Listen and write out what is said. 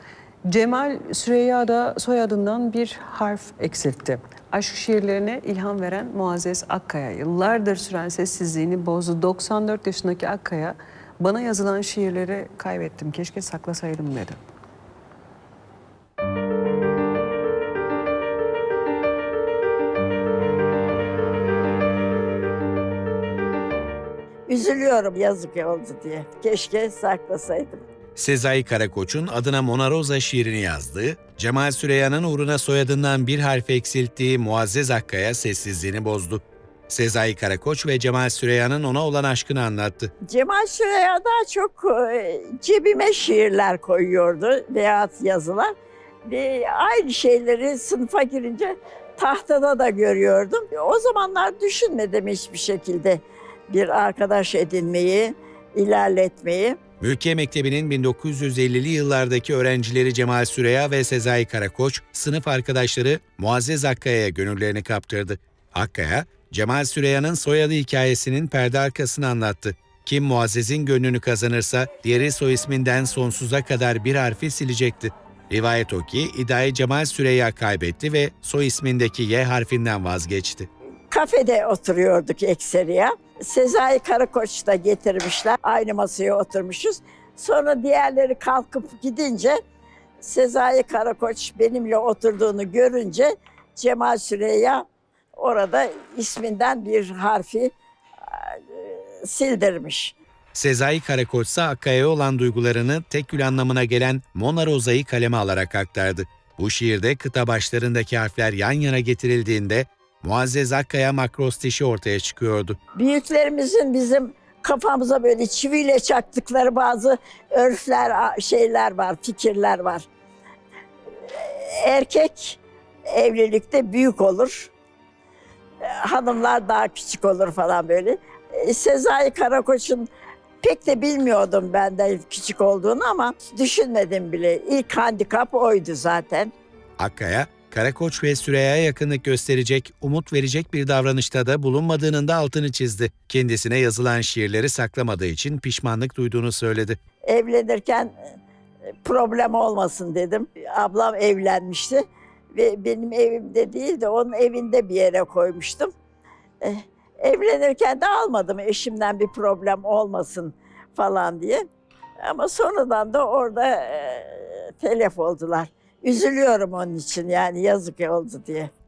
Cemal Süreyya da soyadından bir harf eksiltti. Aşk şiirlerine ilham veren Muazzez Akkaya yıllardır süren sessizliğini bozdu. 94 yaşındaki Akkaya bana yazılan şiirleri kaybettim. Keşke saklasaydım dedi. Üzülüyorum yazık oldu diye. Keşke saklasaydım. Sezai Karakoç'un adına Mona Rosa şiirini yazdığı, Cemal Süreyya'nın uğruna soyadından bir harf eksilttiği Muazzez Akkaya sessizliğini bozdu. Sezai Karakoç ve Cemal Süreyya'nın ona olan aşkını anlattı. Cemal Süreya daha çok e, cebime şiirler koyuyordu veya yazılar. Ve aynı şeyleri sınıfa girince tahtada da görüyordum. O zamanlar düşünmedim hiçbir şekilde bir arkadaş edinmeyi, ilerletmeyi. Mülkiye Mektebi'nin 1950'li yıllardaki öğrencileri Cemal Süreya ve Sezai Karakoç, sınıf arkadaşları Muazzez Akkaya'ya gönüllerini kaptırdı. Akkaya, Cemal Süreyya'nın soyadı hikayesinin perde arkasını anlattı. Kim Muazzez'in gönlünü kazanırsa diğeri soy isminden sonsuza kadar bir harfi silecekti. Rivayet o ki İda'yı Cemal Süreyya kaybetti ve soy ismindeki Y harfinden vazgeçti. Kafede oturuyorduk ekseriye. Sezai Karakoç da getirmişler. Aynı masaya oturmuşuz. Sonra diğerleri kalkıp gidince Sezai Karakoç benimle oturduğunu görünce Cemal Süreyya orada isminden bir harfi e, sildirmiş. Sezai Karakoç ise Akkaya'ya olan duygularını tekgül anlamına gelen Mona Rosa'yı kaleme alarak aktardı. Bu şiirde kıta başlarındaki harfler yan yana getirildiğinde Muazzez Akkaya makrostişi ortaya çıkıyordu. Büyüklerimizin bizim kafamıza böyle çiviyle çaktıkları bazı örfler, şeyler var, fikirler var. Erkek evlilikte büyük olur. Hanımlar daha küçük olur falan böyle. Sezai Karakoç'un pek de bilmiyordum benden küçük olduğunu ama düşünmedim bile. İlk handikap oydu zaten. Akkaya, Karakoç ve Süreyya'ya yakınlık gösterecek, umut verecek bir davranışta da bulunmadığının da altını çizdi. Kendisine yazılan şiirleri saklamadığı için pişmanlık duyduğunu söyledi. evlenirken e, problem olmasın dedim. Ablam evlenmişti ve benim evimde değil de onun evinde bir yere koymuştum. Eh, Evlenirken de almadım eşimden bir problem olmasın falan diye. Ama sonradan da orada e, telef oldular. Üzülüyorum onun için yani yazık oldu diye.